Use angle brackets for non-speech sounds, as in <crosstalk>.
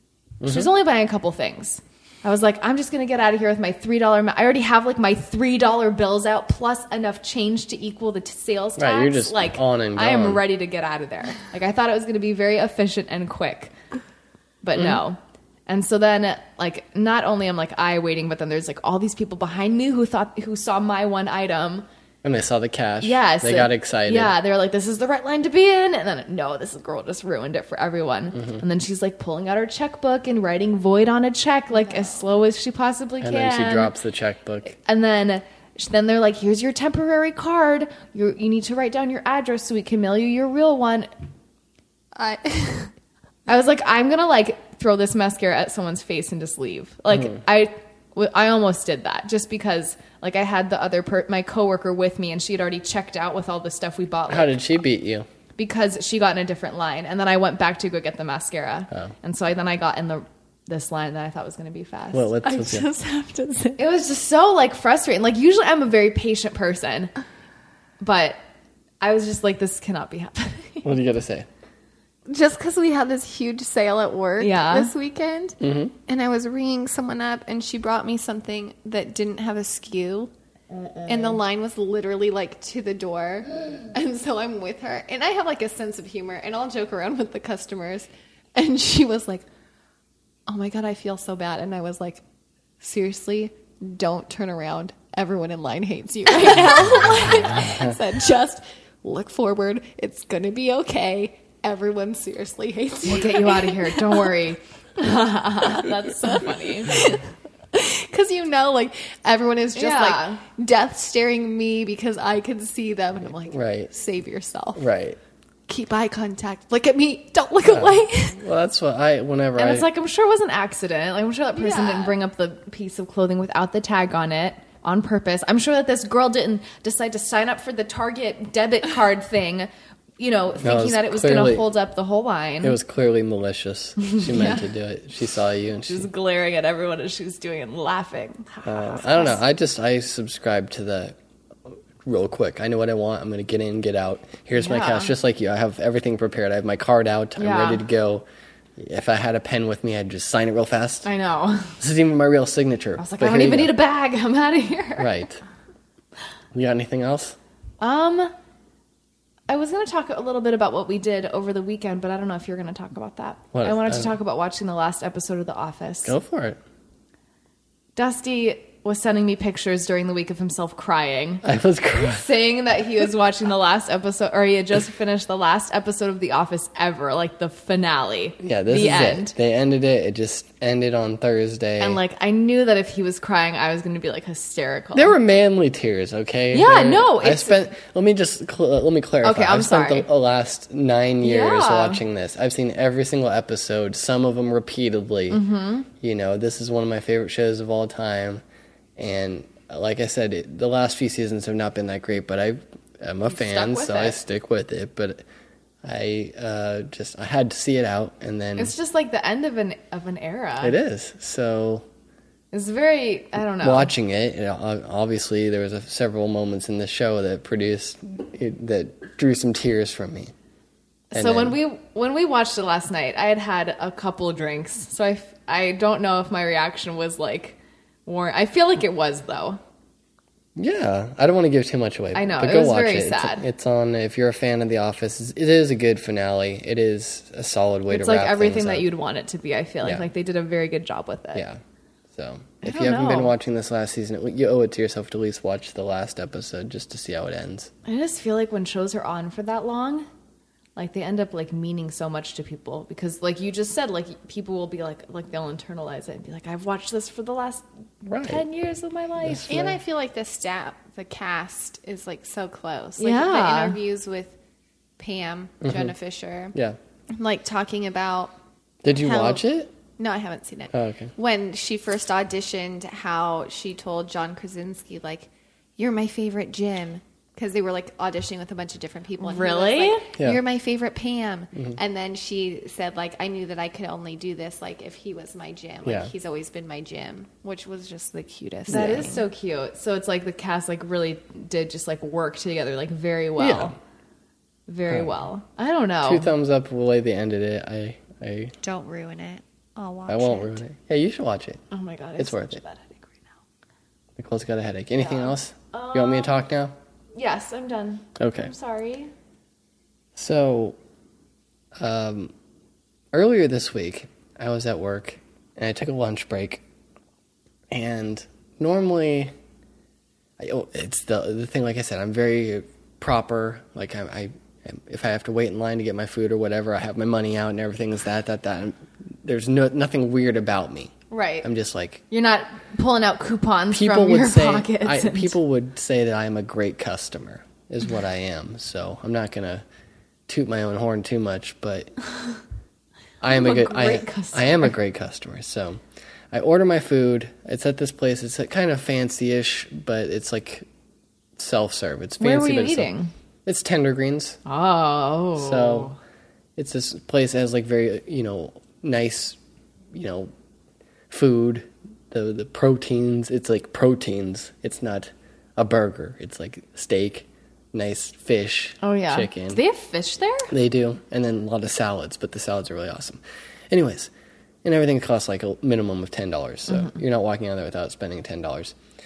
She Mm-hmm. was only buying a couple things. I was like, I'm just going to get out of here with my $3. ma- I already have like my $3 bills out plus enough change to equal the t- sales tax. Right, you're just like, on and I am gone. ready to get out of there. Like, I thought it was going to be very efficient and quick but Mm-hmm. no. And so then, like, not only am like I waiting, but then there's like all these people behind me who thought who saw my one item. and they saw the cash. Yes, They got excited. Yeah, they were like, "This is the right line to be in," and then no, this girl just ruined it for everyone. Mm-hmm. And then she's like pulling out her checkbook and writing void on a check, like as slow as she possibly And can. then she drops the checkbook. And then sh- then they're like, "Here's your temporary card. You you need to write down your address so we can mail you your real one." I, I was like, I'm gonna like throw this mascara at someone's face and just leave. Like Mm-hmm. I, w- I almost did that just because like I had the other per- my coworker with me and she had already checked out with all the stuff we bought <laughs> How like, did she beat you? because she got in a different line and then I went back to go get the mascara Oh. and so I, then I got in the this line that I thought was gonna be fast. Well, let's, I let's just have to say. it was just so like frustrating. Like usually I'm a very patient person, but I was just like, this cannot be <laughs> happening. what do you got to say? just because we had this huge sale at work Yeah. this weekend, and I was ringing someone up, and she brought me something that didn't have a skew, and the line was literally like to the <gasps> door, and so I'm with her, and I have like a sense of humor, and I'll joke around with the customers, and she was like, "Oh my god, I feel so bad," and I was like, "Seriously, don't turn around." Everyone in line hates you right now. Like, said just look forward. It's gonna be okay. Everyone <laughs> seriously hates you. We'll get you out of here. Don't worry. That's so funny. Because you know, like, everyone is just Yeah. like death staring me because I can see them. And I'm like, Right. save yourself. Right. Keep eye contact. Look at me. Don't look away. Well, that's what I. Whenever <laughs> And I, it's like I'm sure it was an accident. Like, I'm sure that person Yeah. didn't bring up the piece of clothing without the tag on it on purpose. I'm sure that this girl didn't decide to sign up for the Target debit card thing, you know, thinking was that it was going clearly- to hold up the whole line. it was clearly <laughs> malicious. She meant to do it. She saw you, and she. She's glaring at everyone as she's doing and laughing. Uh, I don't know. I just I subscribe to the real quick. I know what I want. I'm gonna get in, get out. Here's my Yeah. couch, just like you. I have everything prepared. I have my card out. I'm Yeah. ready to go. If I had a pen with me, I'd just sign it real fast. I know. this isn't even my real signature. I was like, I don't even need a bag. I'm out of here. Right. You got anything else? Um, I was going to talk a little bit about what we did over the weekend, but I don't know if you're going to talk about that. What? I wanted Uh, Oh. to talk about watching the last episode of The Office. Go for it. <laughs> Dusty was sending me pictures during the week of himself crying, <laughs> I was crying. saying that he was watching the last episode, or he had just finished the last episode of The Office ever, like the finale. Yeah, this the is end. it. They ended it. It just ended on Thursday. And like, I knew that if he was crying, I was going to be like hysterical. There were manly tears, okay? Yeah, There- no, I it's- spent. Let me just cl- uh, let me clarify. Okay, I'm I've spent sorry. the uh, last nine years Yeah. watching this. I've seen every single episode, some of them repeatedly. Mm-hmm. You know, this is one of my favorite shows of all time, and uh, like I said, it, the last few seasons have not been that great, but I am a fan, with so I it. stick with it. But I uh, just I had to see it out, and then <laughs> it's just like the end of an of an era. it is so. It's very I don't know. watching it, you know, ob- obviously there was a, several moments in the show that produced it, that drew some tears from me. And so when then- we when we watched it last night, I had had a couple drinks, so I f- I don't know if my reaction was like warm. I feel like it was though. yeah, I don't want to give too much away. I know, but it go was watch very it. It's- sad. It's, on. If you're a fan of The Office, it is a good finale. It is a solid way It's to like wrap everything things that up. you'd want it to be. I feel like Yeah. like they did a very good job with it. Yeah. So I if don't you haven't been know. watching this last season, it- you owe it to yourself to at least watch the last episode just to see how it ends. I just feel like when shows are on for that long, like they end up like meaning so much to people because like you just said, like people will be like like they'll internalize it and be like, I've watched this for the last Right. ten years of my life. And I feel like the staff, the cast is like so close. Like Yeah. the interviews with Pam, Jonah Fisher, Mm-hmm. Yeah. like talking about. Did you How- watch it? No, I haven't seen it. Oh, okay. When she first auditioned, how she told John Krasinski, like, "You're my favorite Jim," because they were like auditioning with a bunch of different people. And he was Really? like, Yeah. Mm-hmm. You're my favorite Pam. And then she said, like, I knew that I could only do this, like, if he was my Jim. Like, Yeah. he's always been my Jim, which was just the cutest. That thing. is so cute. So it's like the cast like really did just like work together like very well. Yeah. Very Yeah. well. I don't know. Two thumbs up. Will they the end of it? I I Don't ruin it. I'll watch I won't ruin it. Yeah, you should watch it. oh my god, I It's have worth such a it. bad headache right now. Nicole's got a headache. Anything else? you want me to talk now? Um, Yes, I'm done. Okay. I'm sorry. So, um, earlier this week, I was at work and I took a lunch break. And normally, I, oh, it's the the thing. Like I said, I'm very proper. Like I, I, if I have to wait in line to get my food or whatever, I have my money out and everything's that that that. And there's no nothing weird about me. Right. I'm just like You're not pulling out coupons people from would your say pockets. I, and- people would say that I am a great customer is what I am. So I'm not gonna toot my own horn too much, but <laughs> I am I'm a, a good I, great customer. I am a great customer. So I order my food. It's at this place. It's kind of fancy-ish, but it's like self-serve. It's fancy. Where were you but it's self- eating? It's Tender Greens. Oh. So it's this place that has like very you know nice you know food the the proteins it's like proteins it's not a burger it's like steak nice fish Oh yeah. chicken Do they have fish there? they do, and then a lot of salads, but the salads are really awesome. Anyways, and everything costs like a minimum of ten dollars, so you're not walking out of there without spending ten dollars.